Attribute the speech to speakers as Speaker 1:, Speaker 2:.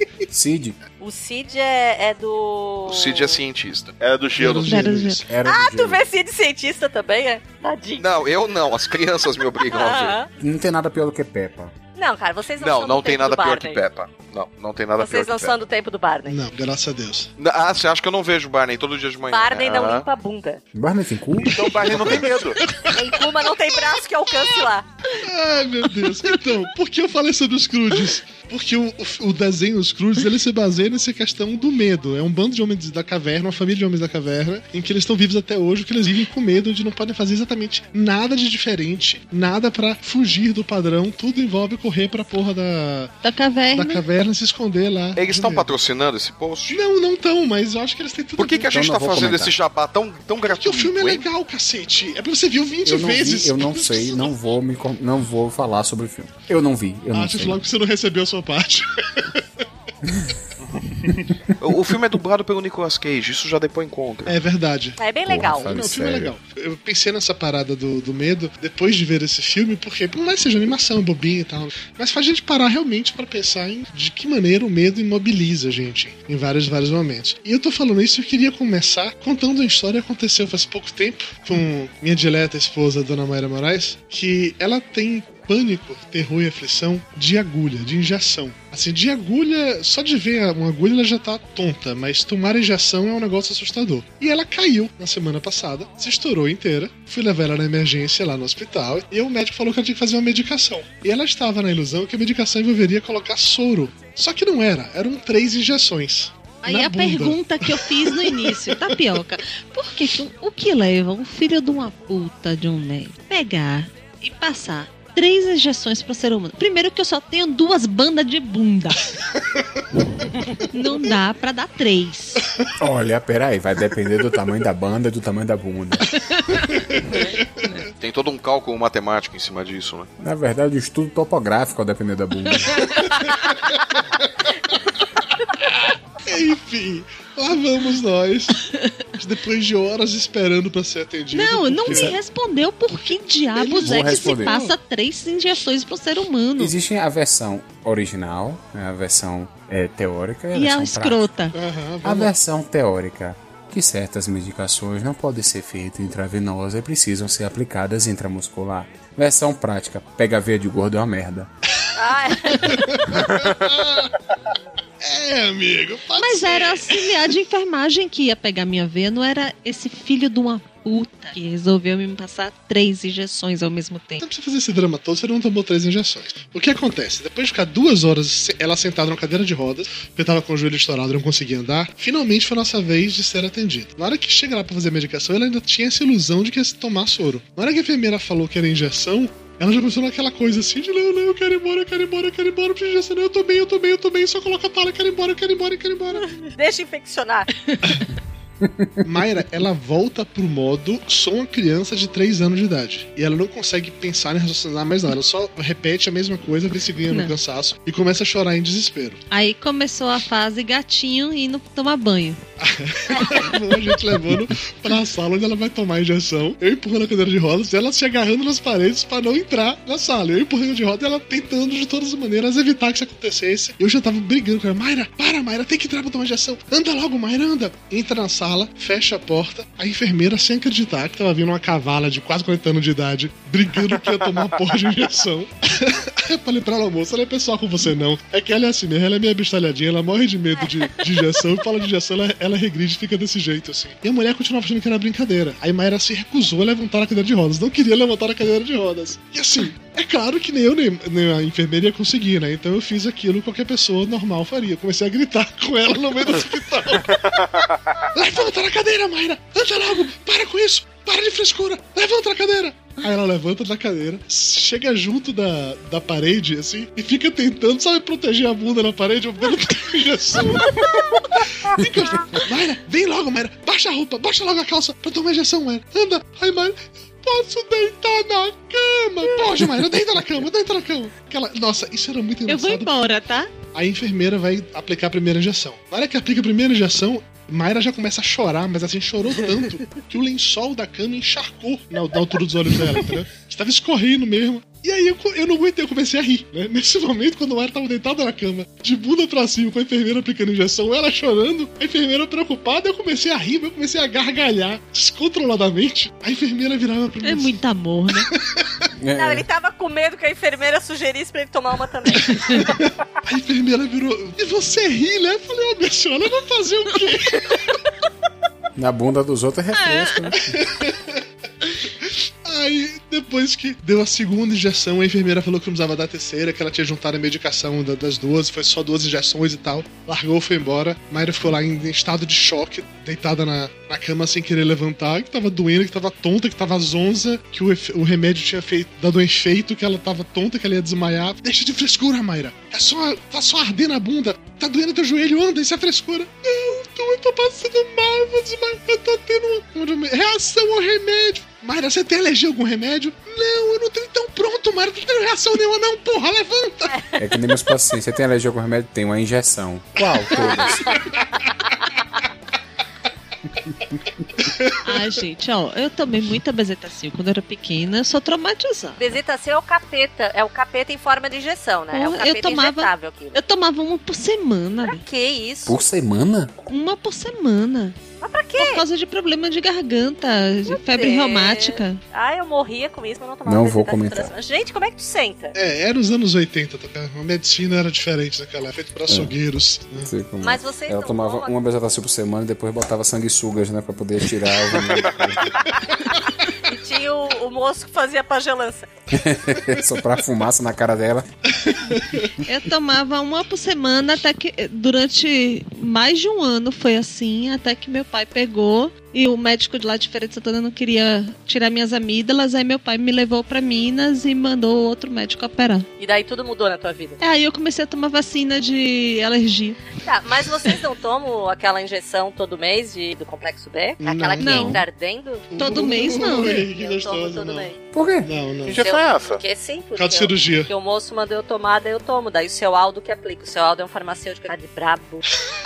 Speaker 1: Cid.
Speaker 2: O Cid é, é do.
Speaker 3: O Cid é cientista.
Speaker 4: Era do Gelo.
Speaker 1: Era
Speaker 2: Ah,
Speaker 1: do
Speaker 2: tu
Speaker 1: Gelo.
Speaker 2: vê Cid cientista também, é? Tadinho.
Speaker 3: Não, eu não. As crianças me obrigam a
Speaker 2: Ah,
Speaker 3: ver.
Speaker 1: Não tem nada pior do que Peppa.
Speaker 2: Não, cara, vocês não,
Speaker 3: Não,
Speaker 2: são
Speaker 3: não
Speaker 2: do
Speaker 3: tem
Speaker 2: tempo
Speaker 3: nada
Speaker 2: do
Speaker 3: pior que
Speaker 2: Barney.
Speaker 3: Peppa. Não, não tem nada pior
Speaker 2: Vocês
Speaker 3: que
Speaker 2: não são
Speaker 3: Peppa.
Speaker 2: do tempo do Barney.
Speaker 5: Não, graças a Deus.
Speaker 3: Ah, você acha que eu não vejo o Barney todo dia de manhã?
Speaker 2: Barney não
Speaker 3: Ah.
Speaker 2: limpa a bunda.
Speaker 1: Barney tem cu?
Speaker 4: Então o Barney não tem medo.
Speaker 2: Em Kuma não tem braço que alcance lá.
Speaker 5: Ai, meu Deus. Então, por que eu falei sobre os crudes? Porque o, o desenho Os Crudes, ele se baseia nessa questão do medo. É um bando de homens da caverna, uma família de homens da caverna, em que eles estão vivos até hoje, que eles vivem com medo, onde não podem fazer exatamente nada de diferente, nada pra fugir do padrão, tudo envolve correr pra porra da,
Speaker 6: Da caverna.
Speaker 5: da caverna e se esconder lá.
Speaker 3: Eles
Speaker 5: de
Speaker 3: estão
Speaker 5: medo.
Speaker 3: patrocinando esse post?
Speaker 5: Não, não estão, mas eu acho que eles têm tudo
Speaker 3: Por que, que a
Speaker 1: Então
Speaker 3: gente
Speaker 1: não
Speaker 3: tá
Speaker 1: vou
Speaker 3: fazendo
Speaker 1: comentar.
Speaker 3: esse jabá tão, tão
Speaker 5: Porque
Speaker 3: gratuito?
Speaker 5: o filme é
Speaker 3: hein?
Speaker 5: legal, cacete. É pra você viu 20
Speaker 1: Eu não,
Speaker 5: vezes. Ah,
Speaker 1: vi, eu não sei, não vou me con- não vou falar sobre o filme. Eu não vi, eu não
Speaker 5: Acho
Speaker 1: sei.
Speaker 5: logo Ah, que você não recebeu a sua parte.
Speaker 3: O o filme é dublado pelo Nicolas Cage, isso já depois encontra.
Speaker 5: É verdade.
Speaker 2: É bem
Speaker 1: Porra,
Speaker 2: legal.
Speaker 1: sabe,
Speaker 5: Não, o filme é
Speaker 1: sério.
Speaker 5: legal. Eu pensei nessa parada do, do medo depois de ver esse filme, porque por mais que seja animação, bobinha e tal, mas faz a gente parar realmente pra pensar em de que maneira o medo imobiliza a gente em vários, vários momentos. E eu tô falando isso, eu queria começar contando uma história que aconteceu faz pouco tempo com minha dileta esposa, Dona Mayra Moraes, que ela tem pânico, terror e aflição de agulha, de injeção. Assim, de agulha, só de ver uma agulha ela já tá tonta, mas tomar injeção é um negócio assustador. E ela caiu na semana passada, se estourou inteira, fui levar ela na emergência lá no hospital e o médico falou que ela tinha que fazer uma medicação. E ela estava na ilusão que a medicação envolveria colocar soro. Só que não era, eram três injeções.
Speaker 6: Aí
Speaker 5: Na
Speaker 6: a
Speaker 5: bunda.
Speaker 6: pergunta que eu fiz no início, tapioca. Por que, que o que leva um filho de uma puta de um médico pegar e passar três injeções para ser humano? Primeiro que eu só tenho duas bandas de bunda. Não dá pra dar três.
Speaker 1: Olha, peraí, vai depender do tamanho da banda e do tamanho da bunda.
Speaker 3: Tem todo um cálculo matemático em cima disso, né?
Speaker 1: Na verdade, o estudo topográfico vai depender da bunda.
Speaker 5: Enfim, lá vamos nós. Depois de horas esperando pra ser atendido.
Speaker 6: Não, não
Speaker 5: porque-
Speaker 6: me respondeu por que diabos
Speaker 1: Vou
Speaker 6: é que
Speaker 1: responder.
Speaker 6: se passa três injeções pro ser humano.
Speaker 1: Existe a versão original, né, a versão é, teórica e a
Speaker 6: E um a
Speaker 1: versão prática.
Speaker 6: escrota.
Speaker 5: Aham,
Speaker 1: A
Speaker 5: vamos lá.
Speaker 1: versão teórica, que certas medicações não podem ser feitas intravenosa e precisam ser aplicadas intramuscular. Versão prática, pega a veia de gordo é uma merda.
Speaker 2: Ah,
Speaker 5: É, amigo, pode
Speaker 6: Mas
Speaker 5: ser.
Speaker 6: era auxiliar de enfermagem que ia pegar minha veia, não era esse filho de uma puta que resolveu me passar três injeções ao mesmo tempo.
Speaker 5: Não precisa Então, fazer esse drama todo, você não tomou três injeções. O que acontece? Depois de ficar duas horas se- ela sentada na cadeira de rodas, porque eu tava com o joelho estourado e não conseguia andar, finalmente foi a nossa vez de ser atendida. Na hora que chega lá pra fazer a medicação, ela ainda tinha essa ilusão de que ia se tomar soro. Na hora que a enfermeira falou que era injeção, ela já começou naquela coisa assim de não, não, eu quero ir embora, eu quero ir embora, eu quero ir embora, eu preciso de injeção, não, eu tô bem, eu tô bem, eu tô bem, só coloca a tala, eu quero ir embora, eu quero ir embora, eu quero ir embora.
Speaker 2: deixa infeccionar.
Speaker 5: Mayra, ela volta pro modo sou uma criança de 3 anos de idade. E ela não consegue pensar nem raciocinar mais nada. Ela só repete a mesma coisa, vê se ganha no
Speaker 6: Não.
Speaker 5: cansaço e começa a chorar em desespero.
Speaker 6: Aí começou a fase gatinho indo tomar banho.
Speaker 5: a gente levando pra sala onde ela vai tomar a injeção. Eu empurrando a cadeira de rodas, ela se agarrando nas paredes pra não entrar na sala. Eu empurrando de rodas, ela tentando de todas as maneiras evitar que isso acontecesse. Eu já tava brigando com ela. Mayra, para, Mayra, tem que entrar pra tomar a injeção. Anda logo, Mayra, anda. Entra na sala, fecha a porta. A enfermeira, sem acreditar que tava vindo uma cavala de quase 40 anos de idade, brigando que ia tomar a porra de injeção. Eu falei pra ela, moça, ela é pessoal com você, não. É que ela é assim mesmo, ela é meio abestalhadinha, ela morre de medo de, de injeção. E fala de injeção, ela, ela regride e fica desse jeito, assim. E a mulher continuava achando que era brincadeira. Aí Mayra se recusou a levantar a cadeira de rodas. Não queria levantar a cadeira de rodas. E assim, É claro que nem eu, nem, nem a enfermeira ia conseguir, né? Então eu fiz aquilo que qualquer pessoa normal faria. Comecei a gritar com ela no meio do hospital. Levanta da cadeira, Mayra! Anda logo! Para com isso! Para de frescura! Levanta da cadeira! Aí ela levanta da cadeira, chega junto da, da parede, assim, e fica tentando, sabe, proteger a bunda na parede, o dedo injeção. Fica, Mayra, vem logo, Mayra, baixa a roupa, baixa logo a calça pra tomar injeção, Mayra. Anda, ai, Mayra, posso deitar na cama. Pode, Mayra, deita na cama, deita na cama. Aquela... Nossa, isso era muito
Speaker 6: Eu
Speaker 5: engraçado.
Speaker 6: vou embora, tá?
Speaker 5: A enfermeira vai aplicar a primeira injeção. Na hora que aplica a primeira injeção, Mayra já começa a chorar, mas assim, chorou tanto que o lençol da cama encharcou na, na altura dos olhos dela, entendeu? Estava escorrendo mesmo. E aí eu, co- eu não aguentei, eu comecei a rir, né? Nesse momento, quando a Mayra tava deitada na cama, de bunda pra cima, com a enfermeira aplicando injeção, ela chorando, a enfermeira preocupada, eu comecei a rir, eu comecei a gargalhar descontroladamente. A enfermeira virava pra mim. É muito
Speaker 6: amor, né?
Speaker 1: É,
Speaker 2: Não, ele tava com medo que a enfermeira sugerisse pra ele tomar uma também.
Speaker 5: A enfermeira virou. E você ri, né? Eu falei, ó, minha senhora, eu vou fazer o quê?
Speaker 1: Na bunda dos outros é refresco, né?
Speaker 5: Aí, depois que deu a segunda injeção, a enfermeira falou que não precisava da terceira, que ela tinha juntado a medicação da- das duas, foi só duas injeções e tal. Largou, foi embora. Mayra ficou lá em estado de choque, deitada na, na cama sem querer levantar, que tava doendo, que tava tonta, que tava zonza, que o, efe- o remédio tinha feito, dado um efeito, que ela tava tonta, que ela ia desmaiar. Deixa de frescura, Mayra. É só, tá só ardendo a bunda. Tá doendo teu joelho, anda, isso é frescura. Não, tô, eu tô passando mal, eu vou desmaiar, eu tô tendo uma- uma reação ao remédio. Mayra, você tem alergia a algum remédio? Não, eu não tenho. Então pronto, Mayra, não tenho reação nenhuma não, porra, levanta.
Speaker 1: É que nem meus pacientes. Você tem alergia com remédio? Tem uma injeção. Qual? Todas.
Speaker 6: Ai, gente, ó, eu tomei muita bezetacil quando eu era pequena, eu sou traumatizada.
Speaker 2: Bezetacil é o capeta, é o capeta em forma de injeção, né? É o
Speaker 6: Eu
Speaker 2: capeta
Speaker 6: tomava-
Speaker 2: injetável aquilo.
Speaker 6: Eu tomava uma por semana. Pra
Speaker 2: que isso?
Speaker 1: Por semana?
Speaker 6: Uma por semana.
Speaker 2: Mas pra quê?
Speaker 6: Por causa de problema de garganta, de febre
Speaker 2: Deus.
Speaker 6: reumática.
Speaker 2: Ah, eu morria com isso, mas não tomava
Speaker 1: Não vou
Speaker 2: Bezetacil
Speaker 1: comentar.
Speaker 2: toda semana. Gente, como é que tu senta?
Speaker 5: É, era os anos 80, tá? a medicina era diferente daquela, era feito pra açougueiros. né?
Speaker 1: Sei como é.
Speaker 2: Mas vocês
Speaker 1: Ela
Speaker 2: não
Speaker 1: tomava
Speaker 2: tomam-
Speaker 1: uma bezetacil por semana e depois botava sanguessugas, né? Pra poder tirar o veneno. um-
Speaker 2: E tinha o, o moço que fazia pagelança.
Speaker 1: Soprar fumaça na cara dela.
Speaker 6: Eu tomava uma por semana até que eh, durante mais de um ano foi assim, até que meu pai pegou e o médico de lá de Feira de Santana não queria tirar minhas amígdalas, aí meu pai me levou pra Minas e mandou outro médico operar.
Speaker 2: E daí tudo mudou na tua vida.
Speaker 6: É, aí eu comecei a tomar vacina de alergia.
Speaker 2: Tá, mas vocês não tomam aquela injeção todo mês de, do complexo B? Aquela que
Speaker 6: Não.
Speaker 2: ainda ardendo?
Speaker 6: Todo mês, não.
Speaker 5: Ui, que
Speaker 2: né? Eu tomo todo
Speaker 5: não.
Speaker 2: mês.
Speaker 1: Por quê?
Speaker 5: Não, não.
Speaker 1: é
Speaker 2: Porque sim, porque,
Speaker 5: causa de
Speaker 2: eu-
Speaker 5: cirurgia.
Speaker 2: porque o moço mandou eu tomar, daí eu tomo. Daí o seu Aldo que aplica. O seu Aldo é um farmacêutico tá de brabo.